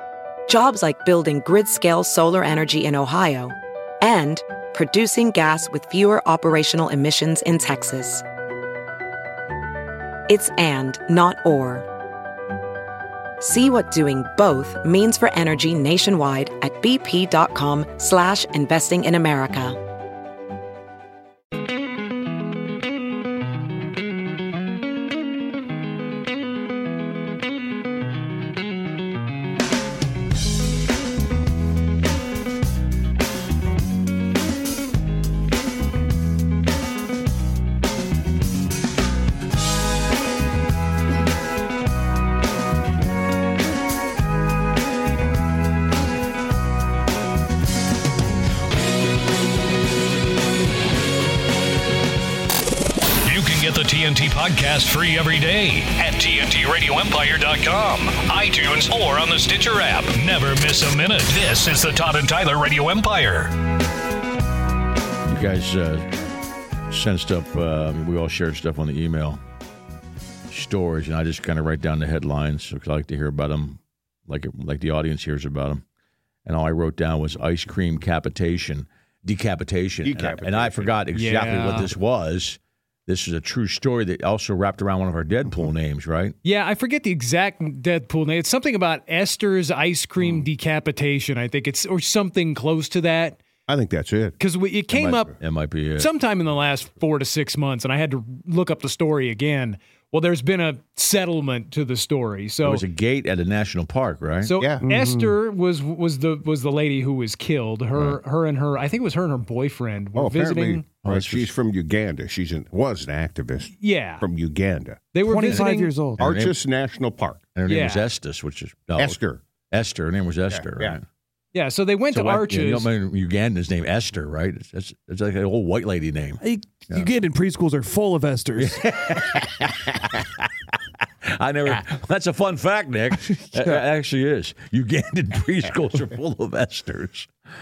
Jobs like building grid scale solar energy in Ohio and producing gas with fewer operational emissions in Texas. It's and, not or. See what doing both means for energy nationwide at bp.com slash investing in America. You can get the TNT podcast free every day at TNTRadioEmpire.com, iTunes, or on the Stitcher app. Never miss a minute. This is the Todd and Tyler Radio Empire. You guys uh, send stuff. Uh, we all share stuff on the email stories, and I just kind of write down the headlines because I like to hear about them, like like the audience hears about them. And all I wrote down was ice cream capitation, decapitation, And I- and I, forgot exactly Yeah. what this was. This is a true story that also wrapped around one of our Deadpool names, right? Yeah, I forget the exact Deadpool name. It's something about Esther's ice cream decapitation. I think it's or something close to that I think that's it. because it came up That might be it. sometime in the last four to six months, and I had to look up the story again. Well, there's been a settlement to the story, There so was a gate at a national park, right? so Yeah. Esther was was the was the lady who was killed. Her her and her I think it was her and her boyfriend were Oh, visiting. apparently right, she's from Uganda. She's an, was an activist Yeah, from Uganda. they were 25 visiting, years old. Arches National Park. and her name was yeah. Estes, which is no, Esther. Esther. Her name was Esther, yeah. right? Yeah, so they went So to I- Arches. You don't mind Uganda's name Esther, right? It's, it's, it's like an old white lady name. Hey, You get in preschools are full of esters. I never. that's a fun fact, Nick. It actually is. Ugandan preschools are full of Esters.